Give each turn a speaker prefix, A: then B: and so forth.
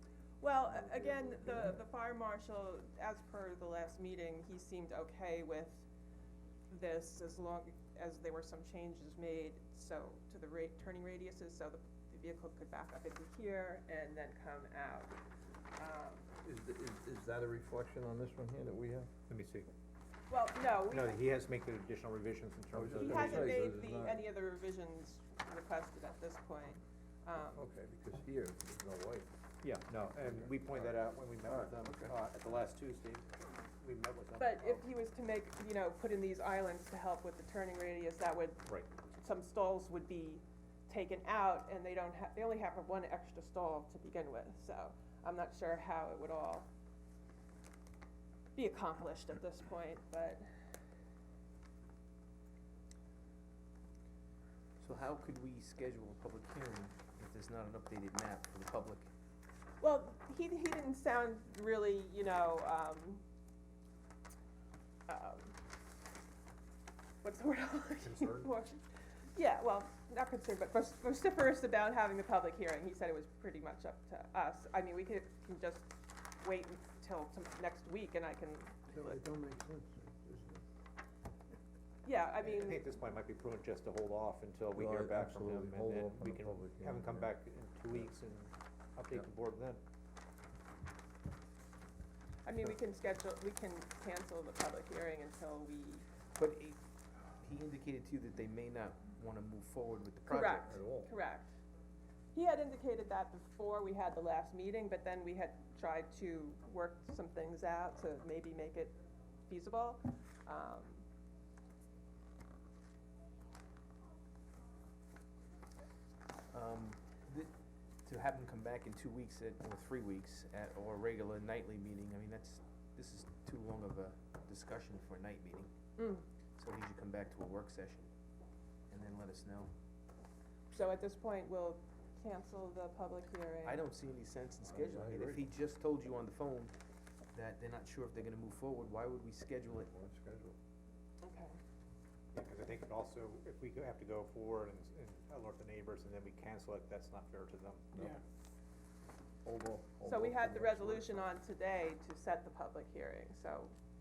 A: Well, a-
B: Okay,
A: again,
B: okay.
A: the, the fire marshal, as per the last meeting, he seemed okay with this as long as there were some changes made, so, to the rate, turning radiuses, so the the vehicle could back up into here and then come out. Um,
B: Is, th- is, is that a reflection on this one here that we have?
C: let me see.
A: Well, no, we-
C: No, he has to make the additional revisions in
B: I was
C: terms of.
B: just
A: he
B: gonna
A: hasn't
B: say,
A: made
B: this is
A: the,
B: not-
A: any of the revisions requested at this point. Um,
B: Okay, because here, there's no way.
C: Yeah, no, and we pointed that out when we met with them,
B: Alright, okay.
C: uh, at the last Tuesday, we met with them.
A: But if he was to make, you know, put in these islands to help with the turning radius, that would
C: Right,
A: some stalls would be taken out and they don't have, they only have one extra stall to begin with, so I'm not sure how it would all be accomplished at this point, but
D: So how could we schedule a public hearing if there's not an updated map for the public?
A: Well, he, he didn't sound really, you know, um, um, what's the word I'm looking
C: Concerned?
A: for? Yeah, well, not concerned, but vociferous- vociferous about having the public hearing. He said it was pretty much up to us. I mean, we could, can just wait until some, next week and I can,
B: That don't make sense,
A: yeah, I
C: I mean, I think
A: mean,
C: at this point it might be prudent just to hold off until we
B: Well,
C: hear back from them,
B: absolutely,
C: and
B: hold
C: then
B: off on
C: we
B: the
C: can
B: public
C: have them
B: hearing,
C: come
B: yeah.
C: back in two
B: Yeah.
C: weeks and update
B: Yeah.
C: the board then.
A: I mean, we can schedule, we can cancel the public hearing until we,
D: But he, he indicated to you that they may not wanna move forward with the project.
A: correct,
B: At all.
A: correct. He had indicated that before we had the last meeting, but then we had tried to work some things out to maybe make it feasible. Um,
D: Um, th- to have them come back in two weeks at, or three weeks at, or a regular nightly meeting, I mean, that's, this is too long of a discussion for a night meeting.
A: mm.
D: So he should come back to a work session and then let us know.
A: So at this point, we'll cancel the public hearing.
D: I don't see any sense in
B: I-
D: scheduling
B: I
D: it. If
B: agree.
D: he just told you on the phone that they're not sure if they're gonna move forward, why would we schedule it?
B: On schedule.
A: Okay.
C: Yeah, cause I think it also, if we go- have to go forward and, and alert the neighbors and then we cancel it, that's not fair to them.
E: Yeah,
B: Hold off, hold
A: So we had
B: off till
A: the
B: next week.
A: resolution on today to set the public hearing, so,